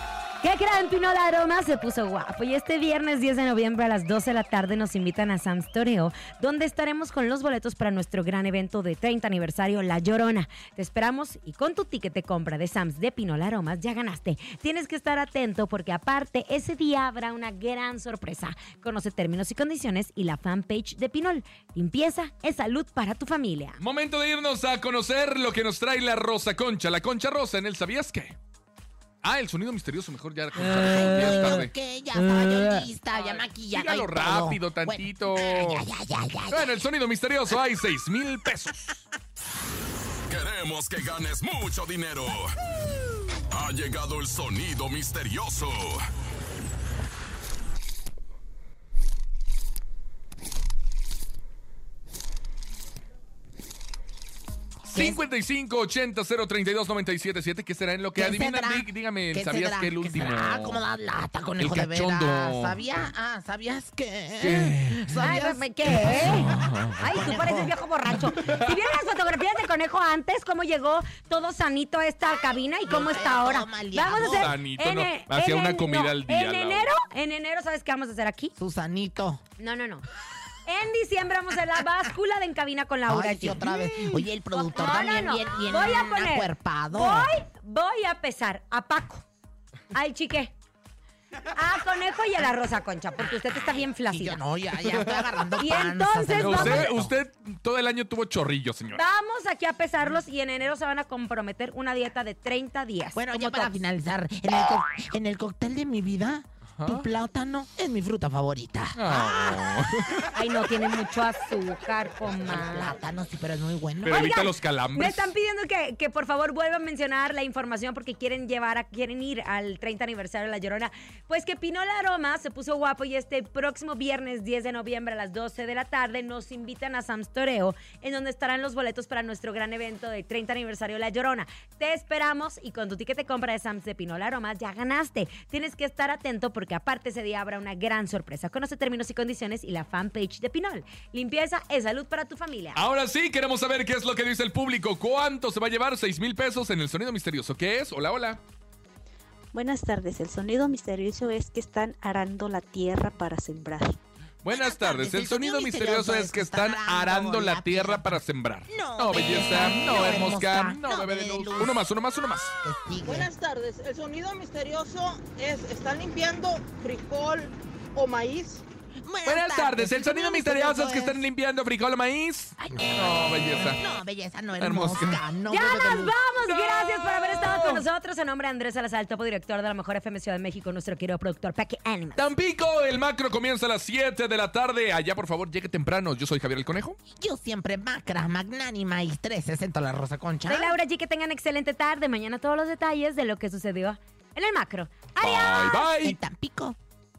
¿Qué creen? Pino de Aroma se puso guapo y este viernes 10 de noviembre a las 12 de la tarde nos invitan a Sam's Toreo, donde estaremos con los boletos para nuestro gran evento de 30 aniversario La Llorona. Te esperamos y con tu ticket de compra de Sam's de Pinola Aromas ya ganaste. Tienes que estar atento porque aparte ese día habrá una gran sorpresa. Conoce términos y condiciones y la fanpage de Pinol. Limpieza es salud para tu familia. Momento de irnos a conocer lo que nos trae la Rosa Concha, la Concha Rosa en el ¿Sabías qué? Ah, el sonido misterioso, mejor ya la Concha Rosa. Ya es tarde. que ya estaba yo lista, Ah, ya maquillada. y Eh, Dígalo todo. rápido, Bueno, tantito. ay, ay, ay, ay, ay. Bueno, el sonido misterioso, hay 6 mil pesos. Queremos que ganes mucho dinero. Ha llegado el sonido misterioso. 5580-032-977. ¿Qué será en lo que ¿Qué adivina? será? Dí- Dígame, ¿Qué ¿sabías será? que el ¿Qué último? será? Ah, cómo da lata, conejo de El veras. cachondo. ¿Sabía? Ah, ¿sabías que? ¿Qué? ¿Sabías Ay, ¿qué? Ay, tú pareces viejo borracho. Si vieron las fotografías de conejo antes, cómo llegó todo sanito a esta cabina y cómo está ahora. Vamos a hacer. Sanito, no. en- e- Hacía en- una comida no, al día, En Laura. enero, en enero, ¿sabes qué vamos a hacer aquí? Susanito. No, no, no. En diciembre vamos a hacer la báscula de En Cabina con Laura. Ay, sí, G. otra vez. Mm. Oye, el productor también bien, bien voy a poner. acuerpado. Voy, voy a pesar a Paco, al chique, a Conejo y a la Rosa Concha, porque usted está bien flácida. no, ya, ya estoy agarrando Y panza, entonces señor. vamos, Usted, usted todo el año tuvo chorrillo, señora. vamos aquí a pesarlos y en enero se van a comprometer una dieta de 30 días. Bueno, como ya para todos. finalizar, en el, co- en el cóctel de mi vida, tu plátano es mi fruta favorita. Ah. Ah. Ah, Ay, no, tiene mucho azúcar, comadre. Plátano sí, pero es muy bueno. Pero evita Oigan, los Me calambres. están pidiendo que, que por favor vuelva a mencionar la información porque quieren llevar a, quieren ir al 30 aniversario de La Llorona. Pues que Pinola Aroma se puso guapo y este próximo viernes 10 de noviembre a las 12 de la tarde nos invitan a Sam's Toreo, en donde estarán los boletos para nuestro gran evento de 30 aniversario de La Llorona. Te esperamos y con tu ticket de compra de Sam's de Pinola Aroma ya ganaste. Tienes que estar atento porque aparte ese día habrá una gran sorpresa. Conoce términos y condiciones y la fanpage de Pinol. Limpieza es salud para tu familia. Ahora sí, queremos saber qué es lo que dice el público. ¿Cuánto se va a llevar? 6 mil pesos en el sonido misterioso. ¿Qué es? Hola, hola. Buenas tardes, el sonido misterioso es que están arando la tierra para sembrar. Buenas tardes. El sonido misterioso es que están arando la tierra para sembrar. No, belleza, no es mosca, no bebé de luz. Uno más, uno más, uno más. Buenas tardes. El sonido misterioso es, ¿están limpiando frijol o maíz? Buenas tardes. El sonido misterioso es que están limpiando frijol o maíz. No, belleza. No, belleza no es Hermosa. mosca, no, ¡Ya bebé de nos luz. vamos! Gracias por haber estado con nosotros. En nombre de Andrés Salazar, topo director de la Mejor FM Ciudad de México, nuestro querido productor Peque Animal. Tampico, el macro comienza a las 7 de la tarde. Allá, por favor, llegue temprano. Yo soy Javier el Conejo. Yo siempre macra, magnánima y 360 la rosa concha. Soy Laura G. Que tengan excelente tarde. Mañana todos los detalles de lo que sucedió en el macro. ¡Adiós! Bye, En Tampico.